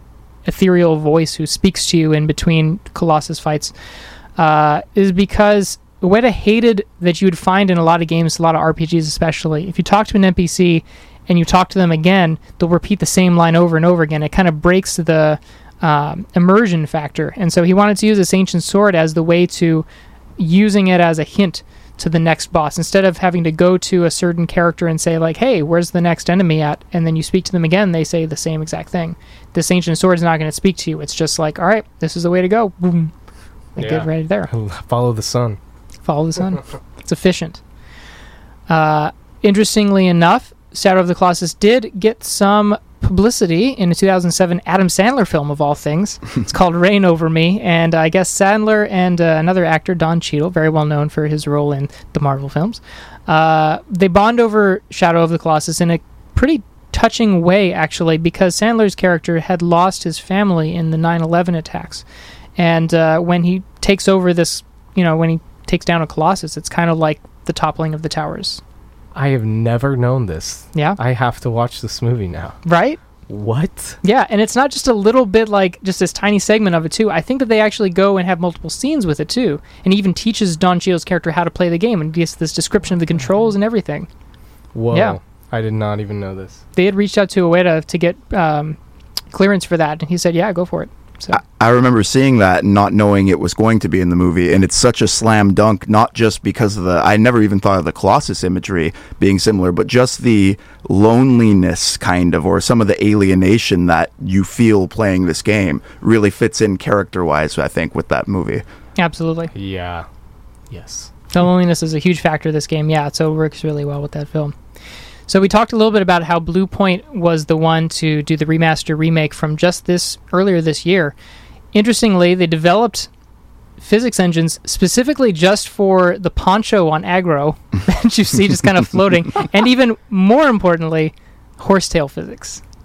ethereal voice who speaks to you in between Colossus fights, uh, is because Ueda hated that you would find in a lot of games, a lot of RPGs especially, if you talk to an NPC and you talk to them again, they'll repeat the same line over and over again. It kind of breaks the um, immersion factor. And so he wanted to use this ancient sword as the way to using it as a hint to the next boss. Instead of having to go to a certain character and say like hey where's the next enemy at? And then you speak to them again they say the same exact thing. This ancient sword is not going to speak to you. It's just like all right this is the way to go. Boom. Yeah. get right there. Follow the sun. follow the sun. It's efficient. Uh, interestingly enough shadow of the colossus did get some publicity in a 2007 Adam Sandler film of all things. it's called Reign Over Me, and I guess Sandler and uh, another actor, Don Cheadle, very well known for his role in the Marvel films, uh, they bond over Shadow of the Colossus in a pretty touching way, actually, because Sandler's character had lost his family in the 9/11 attacks, and uh, when he takes over this, you know, when he takes down a Colossus, it's kind of like the toppling of the towers. I have never known this. Yeah. I have to watch this movie now. Right? What? Yeah, and it's not just a little bit like just this tiny segment of it too. I think that they actually go and have multiple scenes with it too, and even teaches Don Cheadle's character how to play the game and gives this description of the controls and everything. Whoa. Yeah. I did not even know this. They had reached out to Ueda to get um, clearance for that, and he said, "Yeah, go for it." So I, I remember seeing that and not knowing it was going to be in the movie, and it's such a slam dunk. Not just because of the I never even thought of the Colossus imagery being similar, but just the loneliness kind of, or some of the alienation that you feel playing this game really fits in character wise. I think with that movie. absolutely, Yeah. Yes. the loneliness is a huge factor of this game. Yeah, so it works really well with that film. So we talked a little bit about how Bluepoint was the one to do the remaster remake from just this earlier this year. Interestingly, they developed physics engines specifically just for the poncho on Agro that you see just kind of floating, and even more importantly, horsetail physics.